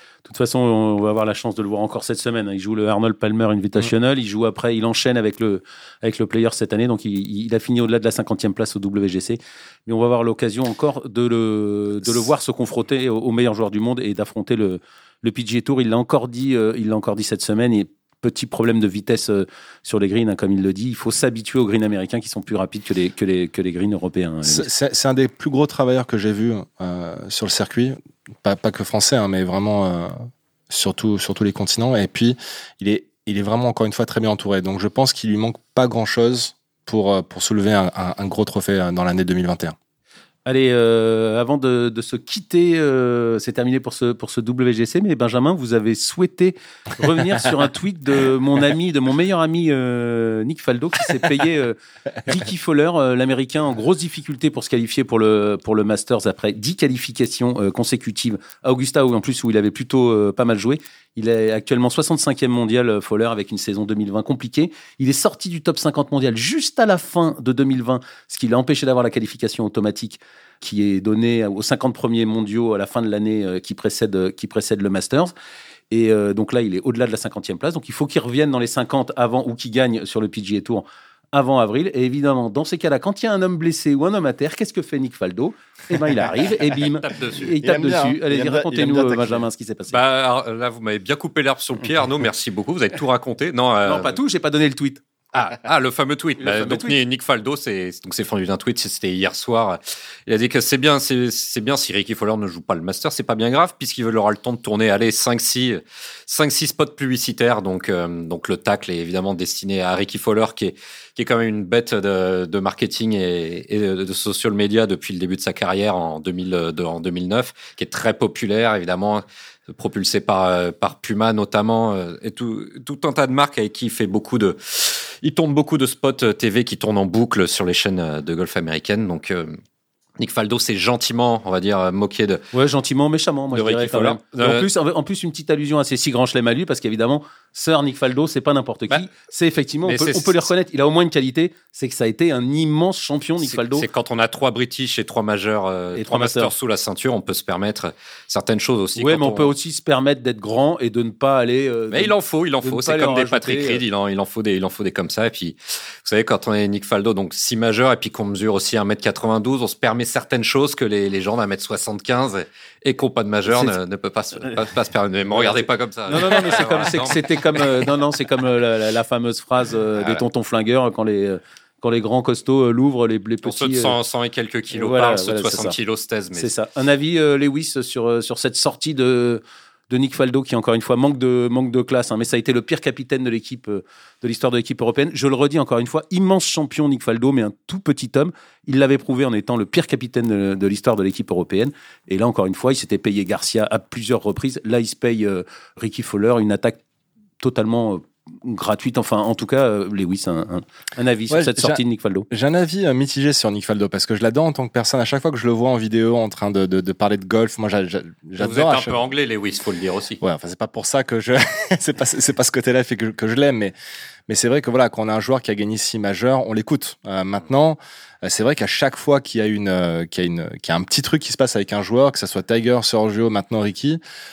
De toute façon, on va avoir la chance de le voir encore cette semaine. Il joue le Arnold Palmer Invitational, il joue après, il enchaîne avec le, avec le player cette année, donc il, il a fini au-delà de la 50e place au WGC. Mais on va avoir l'occasion encore de le, de le voir se confronter aux, meilleurs joueurs du monde et d'affronter le, le PGA Tour. Il l'a encore dit, euh, il l'a encore dit cette semaine et petit problème de vitesse euh, sur les greens, hein, comme il le dit. Il faut s'habituer aux greens américains qui sont plus rapides que les, que les, que les greens européens. Hein, c'est un des plus gros travailleurs que j'ai vu euh, sur le circuit. Pas, pas que français, hein, mais vraiment euh, sur, sur tous les continents. Et puis, il est, il est vraiment, encore une fois, très bien entouré. Donc, je pense qu'il lui manque pas grand-chose pour, pour soulever un, un gros trophée dans l'année 2021. Allez, euh, avant de, de, se quitter, euh, c'est terminé pour ce, pour ce WGC, mais Benjamin, vous avez souhaité revenir sur un tweet de mon ami, de mon meilleur ami euh, Nick Faldo, qui s'est payé euh, Ricky Fowler, euh, l'américain, en grosse difficulté pour se qualifier pour le, pour le Masters après 10 qualifications consécutives à Augusta, où en plus où il avait plutôt pas mal joué. Il est actuellement 65e mondial euh, Fowler avec une saison 2020 compliquée. Il est sorti du top 50 mondial juste à la fin de 2020, ce qui l'a empêché d'avoir la qualification automatique qui est donnée aux 50 premiers mondiaux à la fin de l'année euh, qui précède, euh, qui précède le Masters. Et donc là, il est au-delà de la 50e place. Donc il faut qu'il revienne dans les 50 avant ou qu'il gagne sur le PGA Tour avant avril. Et évidemment, dans ces cas-là, quand il y a un homme blessé ou un homme à terre, qu'est-ce que fait Nick Faldo? Eh ben, il arrive et bim, il tape dessus. Et il tape dessus. Allez, racontez-nous, euh, Benjamin, ce qui s'est passé. Bah, là, vous m'avez bien coupé l'herbe sur le pied, Arnaud. Merci beaucoup. Vous avez tout raconté. Non, euh, non pas tout. J'ai pas donné le tweet. Ah, ah, le fameux tweet. Bah, donc Nick Faldo, c'est donc c'est fendu d'un tweet. C'était hier soir. Il a dit que c'est bien, c'est bien si Ricky Fowler ne joue pas le Master, c'est pas bien grave puisqu'il aura le temps de tourner, allez 5 6 5 6 spots publicitaires. Donc euh, donc le tacle est évidemment destiné à Ricky Fowler qui est qui est quand même une bête de, de marketing et, et, de social media depuis le début de sa carrière en 2000 en 2009, qui est très populaire évidemment propulsé par euh, par Puma notamment euh, et tout tout un tas de marques avec qui il fait beaucoup de il tourne beaucoup de spots euh, TV qui tournent en boucle sur les chaînes euh, de golf américaines. Donc, euh, Nick Faldo s'est gentiment, on va dire, moqué de. Ouais, gentiment, méchamment, moi je dirais quand même. En, plus, en plus, une petite allusion à ces six grands chelems à lui, parce qu'évidemment, Sir Nick Faldo, c'est pas n'importe qui. Bah, c'est effectivement, on peut, on peut, le reconnaître. Il a au moins une qualité, c'est que ça a été un immense champion, Nick Faldo. C'est quand on a trois British et trois majeurs, et trois, masters. sous la ceinture, on peut se permettre certaines choses aussi. Oui, mais on, peut aussi se permettre d'être grand et de ne pas aller. mais il en faut, il en faut. C'est comme des Patrick Reed, il en, il en faut des, il en faut des comme ça. Et puis, vous savez, quand on est Nick Faldo, donc six majeurs, et puis qu'on mesure aussi 1m92, on se permet certaines choses que les, les gens d'un mètre 75 et qu'on pas de majeur ne, ne, peut pas se, pas, se permettre. Ne me regardez pas comme ça. Non, non, non, mais c'est comme, c'était comme, euh, non, non, c'est comme euh, la, fameuse phrase euh, des tontons flingueurs quand les, quand les grands costauds l'ouvrent, les, les petits. ceux de 100, 100 et quelques kilos voilà, parlent, ceux de 60 kilos se taisent. C'est ça. Un avis, Lewis, sur, sur cette sortie de, de Nick Faldo, qui encore une fois manque de, manque de classe, hein, mais ça a été le pire capitaine de l'équipe, euh, de l'histoire de l'équipe européenne. Je le redis encore une fois, immense champion Nick Faldo, mais un tout petit homme. Il l'avait prouvé en étant le pire capitaine de, l'histoire de l'équipe européenne. Et là, encore une fois, il s'était payé Garcia à plusieurs reprises. Là, il se paye euh, Ricky Fowler, une attaque totalement euh, gratuite. Enfin, en tout cas, euh, Lewis, un, un, avis sur cette sortie de Nick Faldo. J'ai un avis euh, mitigé sur Nick Faldo parce que je l'adore en tant que personne. À chaque fois que je le vois en vidéo en train de, de, de parler de golf, moi j'adore. Vous êtes un peu anglais, Lewis, faut le dire aussi. Ouais, enfin c'est pas pour ça que je, c'est pas c'est pas ce côté-là fait que, que je l'aime, mais mais c'est vrai que voilà, quand on a un joueur qui a gagné six majeurs, on l'écoute. Euh, maintenant, c'est vrai qu'à chaque fois qu'il y a une, qu'il y a une, qu'il y a un petit truc qui se passe avec un joueur, que ce soit Tiger, Sergio, maintenant Ricky